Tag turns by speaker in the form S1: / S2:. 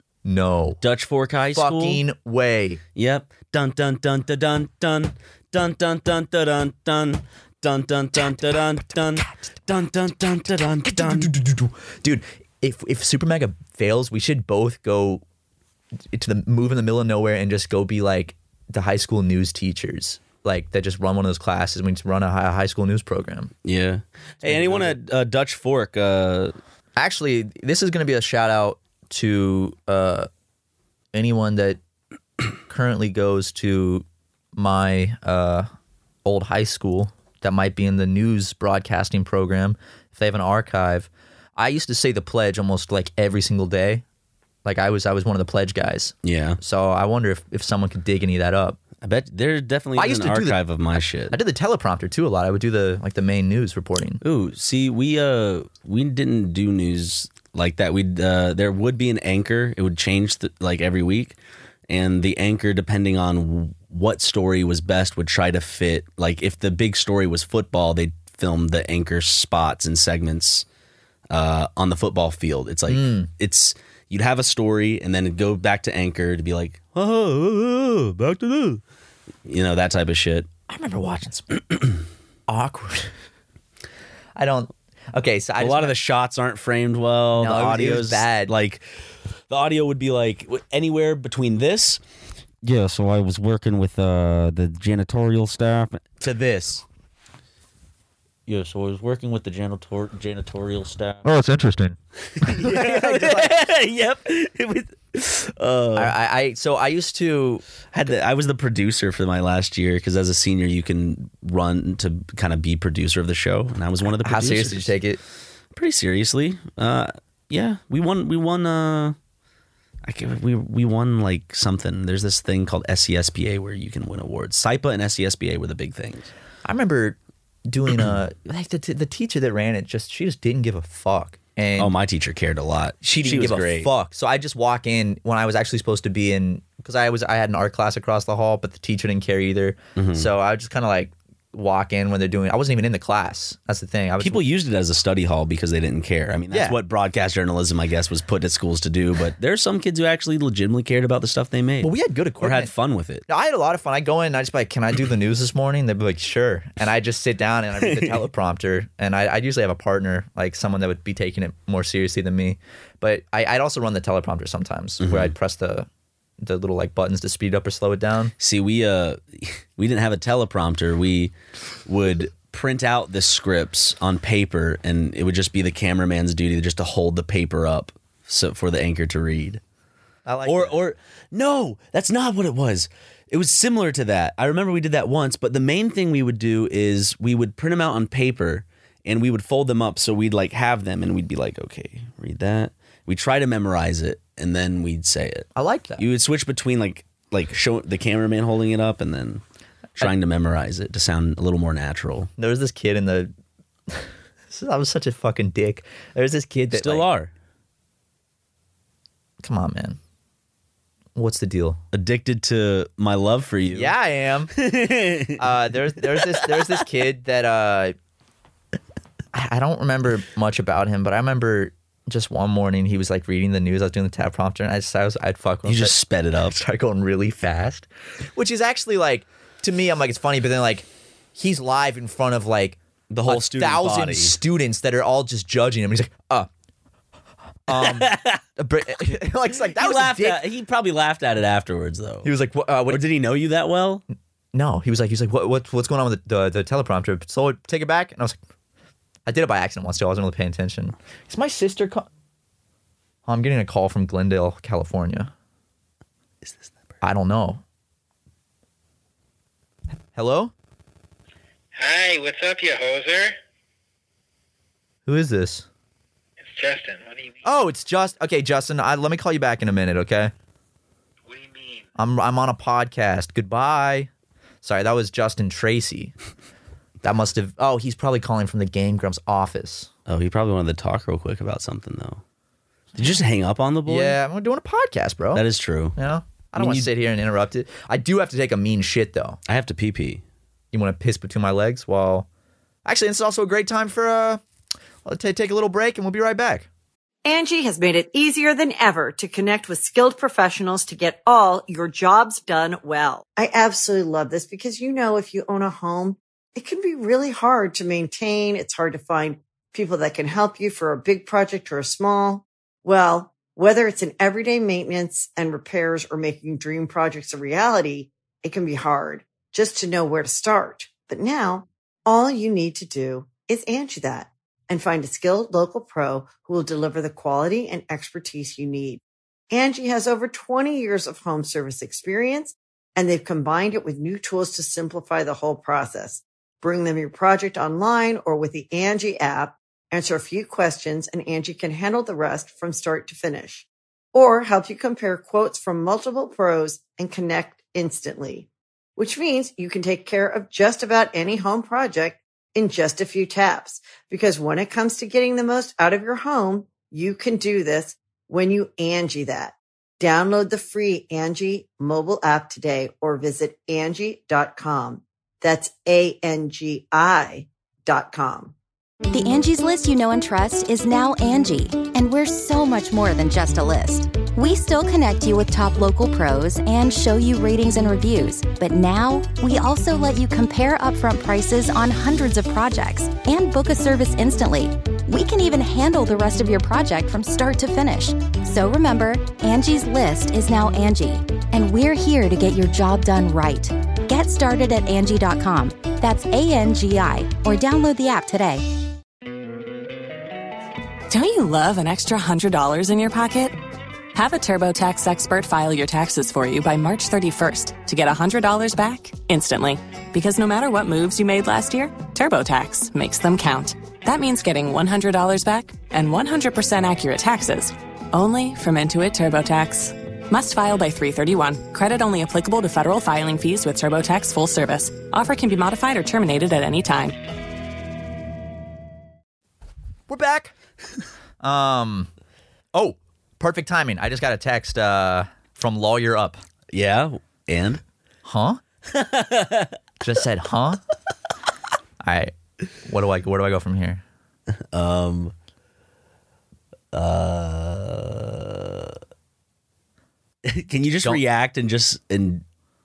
S1: No
S2: Dutch Fork High School.
S1: fucking way.
S2: Yep. Dun dun dun dun dun dun dun dun dun dun dun dun dun dun dun dun dun dun dun dun dun dun.
S1: Dude, if if Super Mega fails, we should both go to the move in the middle of nowhere and just go be like the high school news teachers. Like that just run one of those classes and we just run a high, high school news program.
S2: Yeah. Hey, anyone at uh, Dutch Fork? Uh,
S1: Actually, this is going to be a shout out to uh, anyone that currently goes to my uh, old high school that might be in the news broadcasting program. If they have an archive, I used to say the pledge almost like every single day. Like I was, I was one of the pledge guys.
S2: yeah.
S1: So I wonder if, if someone could dig any of that up.
S2: I bet there definitely
S1: I
S2: is
S1: used
S2: an
S1: to do the-
S2: archive of my shit.
S1: I did the teleprompter too a lot. I would do the like the main news reporting.
S2: Ooh, see, we uh we didn't do news like that. We'd uh there would be an anchor. It would change the, like every week, and the anchor, depending on what story was best, would try to fit. Like if the big story was football, they'd film the anchor spots and segments uh on the football field. It's like it's you'd have a story, and then it'd go back to anchor to be like, oh, oh, oh, back to the, you know, that type of shit.
S1: I remember watching some awkward. I don't. Okay, so I
S2: a
S1: just-
S2: lot of the shots aren't framed well.
S1: No,
S2: the
S1: it was- it was
S2: audio's
S1: bad.
S2: Like the audio would be like w- anywhere between this. Yeah, so I was working with uh, the janitorial staff to this. Yeah, so I was working with the janitor- janitorial staff.
S1: Oh, it's interesting.
S2: yep. It was, uh,
S1: I, I, I so I used to.
S2: had the, I was the producer for my last year because as a senior you can run to kind of be producer of the show, and I was one of the
S1: How
S2: producers.
S1: serious did you take it?
S2: pretty seriously. Uh, yeah, we won. We won. Uh, I can, we we won like something. There's this thing called E SESPA where you can win awards. SIPA and E SESPA were the big things.
S1: I remember doing a like the the teacher that ran it. Just she just didn't give a fuck. And
S2: Oh, my teacher cared a lot.
S1: she didn't
S2: was
S1: give
S2: great.
S1: a fuck. So I just walk in when I was actually supposed to be in because I was I had an art class across the hall, but the teacher didn't care either. So I just kind of like walk in when they're doing. I wasn't even in the class. That's the thing. I was
S2: People used it as a study hall because they didn't care. I mean, that's
S1: Yeah.
S2: what broadcast journalism, I guess, was put at schools to do. But there's some kids who actually legitimately cared about the stuff they made.
S1: Well, we had good
S2: or had
S1: equipment.
S2: fun with it.
S1: No, I had a lot of fun. I go in and I just be like, can I do the news this morning? They'd be like, sure. And I just sit down and I read the teleprompter. And I, I'd usually have a partner, like someone that would be taking it more seriously than me. But I, I'd also run the teleprompter sometimes where I'd press the the little like buttons to speed up or slow it down.
S2: See, we uh, we didn't have a teleprompter. We would print out the scripts on paper, and it would just be the cameraman's duty just to hold the paper up so for the anchor to read.
S1: I like
S2: or or no, that's not what it was. It was similar to that. I remember we did that once, but the main thing we would do is we would print them out on paper and we would fold them up so we'd like have them and we'd be like, okay, read that. We try to memorize it and then we'd say it.
S1: I like that.
S2: You would switch between like like show the cameraman holding it up and then trying to memorize it to sound a little more natural.
S1: there was this kid in the This is- I was such a fucking dick. There was this kid that
S2: Still
S1: like,
S2: are
S1: come on, man. What's the deal?
S2: addicted to my love for you.
S1: Yeah, I am. uh, there's there's this there's this kid that uh, I I don't remember much about him, but I remember just one morning he was like reading the news. I was doing the tab prompter, and I just I was I'd fuck. with
S2: You
S1: him.
S2: just sped it up.
S1: start going really fast, which is actually like to me I'm like it's funny, but then like he's live in front of like
S2: The whole
S1: a
S2: student
S1: thousand
S2: body.
S1: students that are all just judging him. He's like, uh. um, like, it's like that
S2: he
S1: was a
S2: laughed
S1: dick.
S2: at he probably laughed at it afterwards though.
S1: He was like, what, uh, what
S2: Or did he know you that well?
S1: no, he was like, he was like, what, what what's going on with the, the, the teleprompter? So take it back, and I was like, I did it by accident once too. I wasn't really paying attention. Is my sister? Call- oh, I'm getting a call from Glendale, California.
S2: Is this number?
S1: I don't know. Hello,
S3: Hi, what's up, you hoser?
S1: who is this?
S3: It's Justin. What do you mean?
S1: Oh, it's just okay, Justin. I, let me call you back in a minute, okay?
S3: What do you mean?
S1: I'm I'm on a podcast. Goodbye. Sorry, that was Justin Tracy. That must have. Oh, he's probably calling from the Game Grumps office.
S2: Oh, he probably wanted to talk real quick about something though. Did you just hang up on the boy?
S1: Yeah, we're doing a podcast, bro.
S2: That is true.
S1: You know? I
S2: I
S1: don't
S2: mean,
S1: want
S2: you-
S1: to sit here and interrupt it. I do have to take a mean shit though.
S2: I have to pee pee.
S1: You want to piss between my legs? Well, actually, this is also a great time for uh, I'll ta- take a little break and we'll be right back.
S4: Angie has made it easier than ever to connect with skilled professionals to get all your jobs done well. I absolutely love this because, you know, if you own a home, it can be really hard to maintain. It's hard to find people that can help you for a big project or a small. Well, whether it's in everyday maintenance and repairs or making dream projects a reality, it can be hard just to know where to start. But now all you need to do is Angie that and find a skilled local pro who will deliver the quality and expertise you need. Angie has over 20 years of home service experience and they've combined it with new tools to simplify the whole process. Bring them your project online or with the Angie app, answer a few questions and Angie can handle the rest from start to finish or help you compare quotes from multiple pros and connect instantly, which means you can take care of just about any home project in just a few taps. Because when it comes to getting the most out of your home, you can do this when you Angie that. Download the free Angie mobile app today or visit Angie.com. That's A-N-G-I dot com.
S5: The Angie's list you know and trust is now Angie, and we're so much more than just a list. We still connect you with top local pros and show you ratings and reviews, but now we also let you compare upfront prices on hundreds of projects and book a service instantly. We can even handle the rest of your project from start to finish. So remember, Angie's list is now Angie, and we're here to get your job done right. Get started at Angie.com. That's A N G I, or download the app today.
S6: Don't you love an extra $100 in your pocket? Have a TurboTax expert file your taxes for you by March 31st to get $100 back instantly. Because no matter what moves you made last year, TurboTax makes them count. That means getting $100 back and 100% accurate taxes only from Intuit TurboTax. Must file by 331. Credit only applicable to federal filing fees with TurboTax full service. Offer can be modified or terminated at any time.
S1: We're back. um, oh, perfect timing. I just got a text uh from Lawyer Up.
S2: Yeah. And
S1: Huh? just said, huh? All right. What do I? Where do I go from here?
S2: Um. Uh. Can you just react and just and